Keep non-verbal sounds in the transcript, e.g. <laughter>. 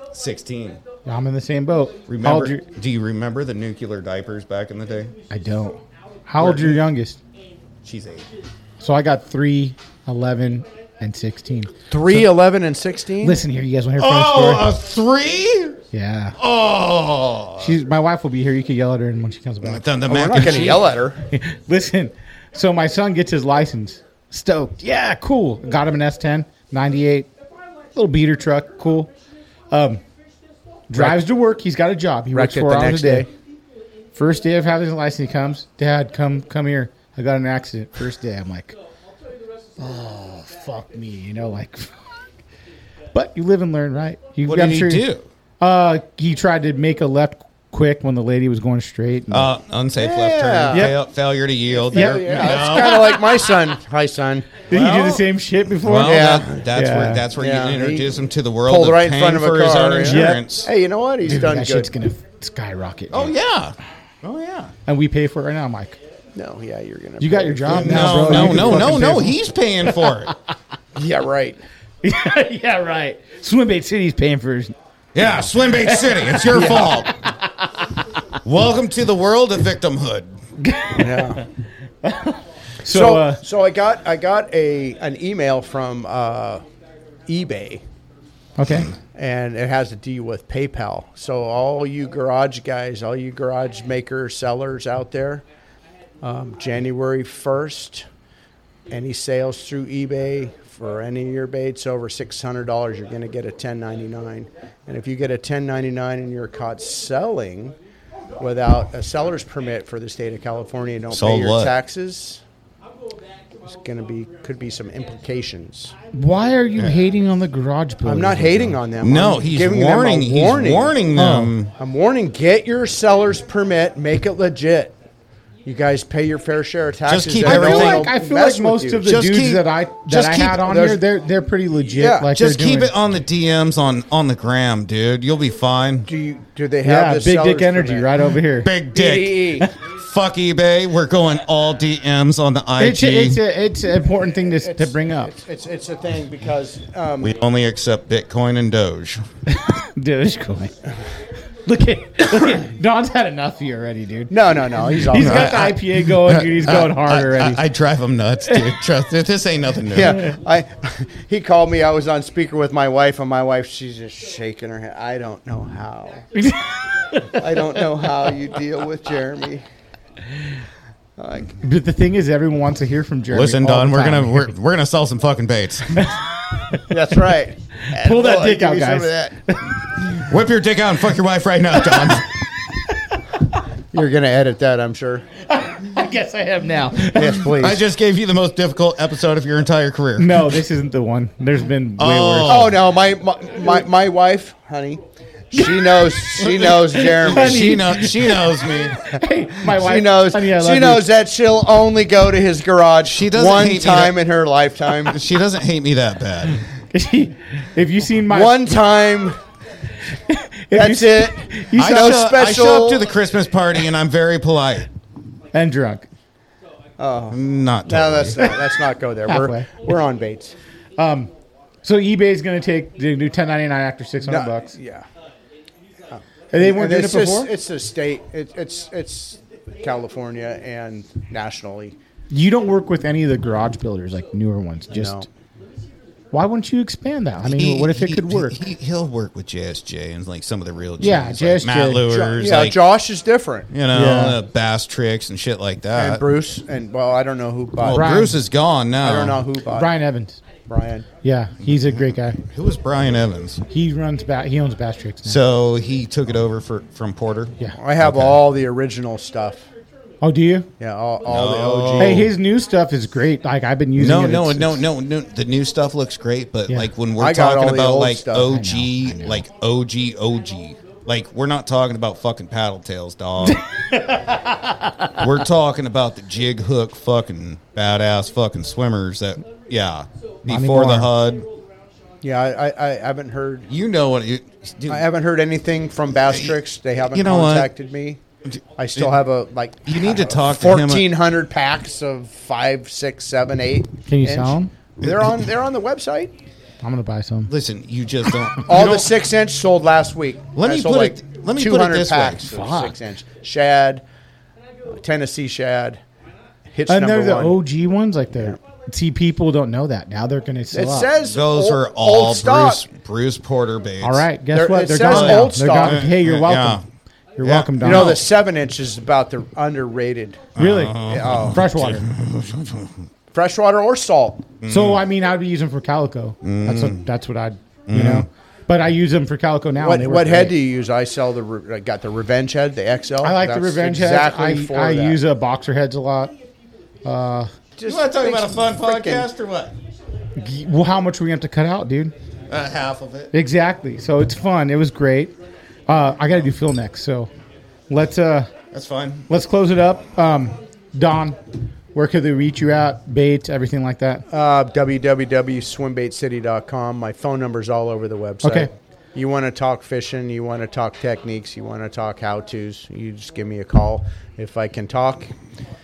sixteen? I'm in the same boat. How Remember? old's your- do you remember the nuclear diapers back in the day? I don't. How old's your youngest? She's eight. So I got three, 11, and sixteen. Three, eleven, and sixteen. Listen here, you guys want to hear a funny Oh, a story? three? yeah. Oh, She's Oh, my wife will be here. You can yell at her, and when she comes back, the, the We're mac not and going to cheese. yell at her. Listen, so my son gets his license. Stoked. Yeah, cool. Got him an S10, 98, little beater truck. Cool. Um, drives to work. He's got a job. He works Wrecked it four the hours next a day. day. First day of having his license, he comes. Dad, come, come here. I got in an accident. First day. I'm like, oh fuck me, you know, like. <laughs> But you live and learn, right? You, What did I'm he sure- do? Uh, he tried to make a left quick when the lady was going straight. and- Uh, unsafe left turn. Yeah. Fail, failure to yield. Yeah. There- Yeah, no. it's kind of like my son. Hi, son. Did he do the same shit before? Well, Yeah. that- that's Yeah. where that's where Yeah. you introduce He him to the world Pulled of right in paying front of a for car. his own yeah. insurance. Hey, you know what? He's Dude, done that good. shit's gonna skyrocket. Oh dude. yeah, oh yeah. and we pay for it right now, Mike. no, yeah, you're gonna. You got pay your for job it. now, No, bro. no, You can no, no, fucking no. pay for it. He's paying for it. Yeah, <laughs> right. <laughs> yeah, right. Swim Bait City's paying for his <laughs> yeah, Swim Bait City. It's <laughs> your fault. Welcome to the world of victimhood. Yeah. So, so, uh, so I got I got a an email from uh, eBay, okay. and it has to do with PayPal. So all you garage guys, all you garage maker sellers out there, um, January first, any sales through eBay for any of your baits over six hundred dollars, you're going to get a ten ninety nine, and if you get a ten ninety nine and you're caught selling without a seller's permit for the state of California, and don't Sold pay your what? taxes. It's going to be could be some implications. Why are you hating on the garage builders? I'm not hating on them. No, I'm he's giving them a warning. He's warning. warning them. I'm warning. Get your seller's permit. Make it legit. You guys pay your fair share of taxes. Just keep and I feel everything- they'll like I feel mess like with most you. of the Just dudes keep- that I that just I keep- had on there's- here, they're they're pretty legit. Yeah, like Just they're keep doing- it on the DMs on on the gram, dude. You'll be fine. Do you, do they have Yeah, this big dick seller's energy permit? right over here. Big dick. DDE. Fuck eBay. We're going all DMs on the It's a, it's IG. a, it's an important thing to, to bring up, It's, <laughs> it's it's a thing because um, We only accept Bitcoin and Doge. dude. It's cool. Look at, look at Don's had enough of you already, dude. no no no he's <laughs> all He's right. got the IPA going, dude. He's going hard I- already. I, I drive him <laughs> nuts, dude. Trust it. This ain't nothing new. <laughs> yeah I he called me I was on speaker with my wife and my wife she's just shaking her head I don't <laughs> know how I don't know how you deal with <laughs> Jeremy. Like, But the thing is, everyone wants to hear from Jeremy. Listen, all Don, the we're time. <laughs> gonna we're, we're gonna sell some fucking baits. That's right. Pull that Boy, dick give out, me some of guys. that. Whip your dick out and fuck your wife right now, Don. <laughs> You're gonna edit that, I'm sure. I guess I have now. <laughs> Yes, please. I just gave you the most difficult episode of your entire career. no, this isn't the one. There's been way Oh. worse. oh no, my, my my my wife, honey, she <laughs> knows she knows Jeremy. She knows she knows me. Hey, my wife. Oh, She knows. honey, I love she you. <laughs> knows that she'll only go to his garage She doesn't one hate me time that- in <laughs> her lifetime. She doesn't hate me that bad. if you seen my one time. if That's you- it. <laughs> You I, no saw- show, I show special- up to the Christmas party and I'm very polite. and drunk. Not No, <laughs> totally. that's not, let's not go there. We're Halfway. we're on baits. So eBay's gonna take the new 10.99 after 600 No, bucks. Yeah. And they weren't doing And it it's just- before. it's the state. It, it's it's California and nationally. you don't work with any of the garage builders, like newer ones. Just No. Why wouldn't you expand that? I mean, what if it could work? He, will work with JSJ and like some of the real Yeah, J's, like JSJ. Matt Lewis, yeah, like, Josh is different. you know, Yeah. uh, bass tricks and shit like that. And Bruce, and well, I don't know who bought. well, Brian. Bruce is gone now. I don't know who bought. Brian Evans. Brian. Yeah, he's a great guy. Who was Brian Evans? He runs back. He owns Bass Tricks. Now. So he took it over for from Porter. Yeah. I have all the original stuff. Oh, do you? Yeah, all, all the OG. Hey, his new stuff is great. Like I've been using. No, it. no, It's- no, no, no. The new stuff looks great, but Yeah. like when we're I got all talking the about old like stuff. OG, like OG, OG, like we're not talking about fucking paddle <laughs> tails, dog. we're talking about the jig hook, fucking badass, fucking swimmers that, yeah, before the Moore. HUD. Yeah, I, I, I haven't heard. You know what? You, dude, I haven't heard anything from Bastrix. They haven't You know what? contacted me. I still have a like. You need to talk to him a- Fourteen hundred packs of five, six, seven, eight. Can you inch. sell 'em? They're on. They're on the website. I'm gonna buy some. listen, you just don't. you <laughs> All the don't- six inch sold last week. Let I me sold put like it- let me put it 200 this way. packs of Fuck. six inch shad, Tennessee shad, hitch And they're number the one. OG ones. Like the see, people don't know that now. They're gonna sell. It out. says Those old- are all old stock. Bruce, Bruce Porter baits. All right, guess They're- what? it They're says gone now. old They're stock. gone. Hey, you're Yeah. welcome. You're Yeah. welcome, Don. You know, the seven inch is about the underrated. really Oh. freshwater. <laughs> Freshwater or salt. So Mm. I mean, I'd be using for calico. That's what that's what I'd you know. But I use them for calico now. Mm. What, and they work what head great. do you use? I sell the. Re- I got the Revenge head, the XL. I like the That's revenge exactly heads. For I, I that. use a boxer heads a lot. Just You want to talk about a freaking- fun freaking- podcast or what? Well, how much we have to cut out, dude? Uh, half of it. Exactly. So it's fun. It was great. Uh, I got to do Phil next. So let's uh, That's fine. let's close it up. Um, Don, where could they reach you at? Bait, everything like that. Uh, www.swimbaitcity.com. My phone number's all over the website. Okay. You want to talk fishing? You want to talk techniques? You want to talk how tos? You just give me a call. If I can talk,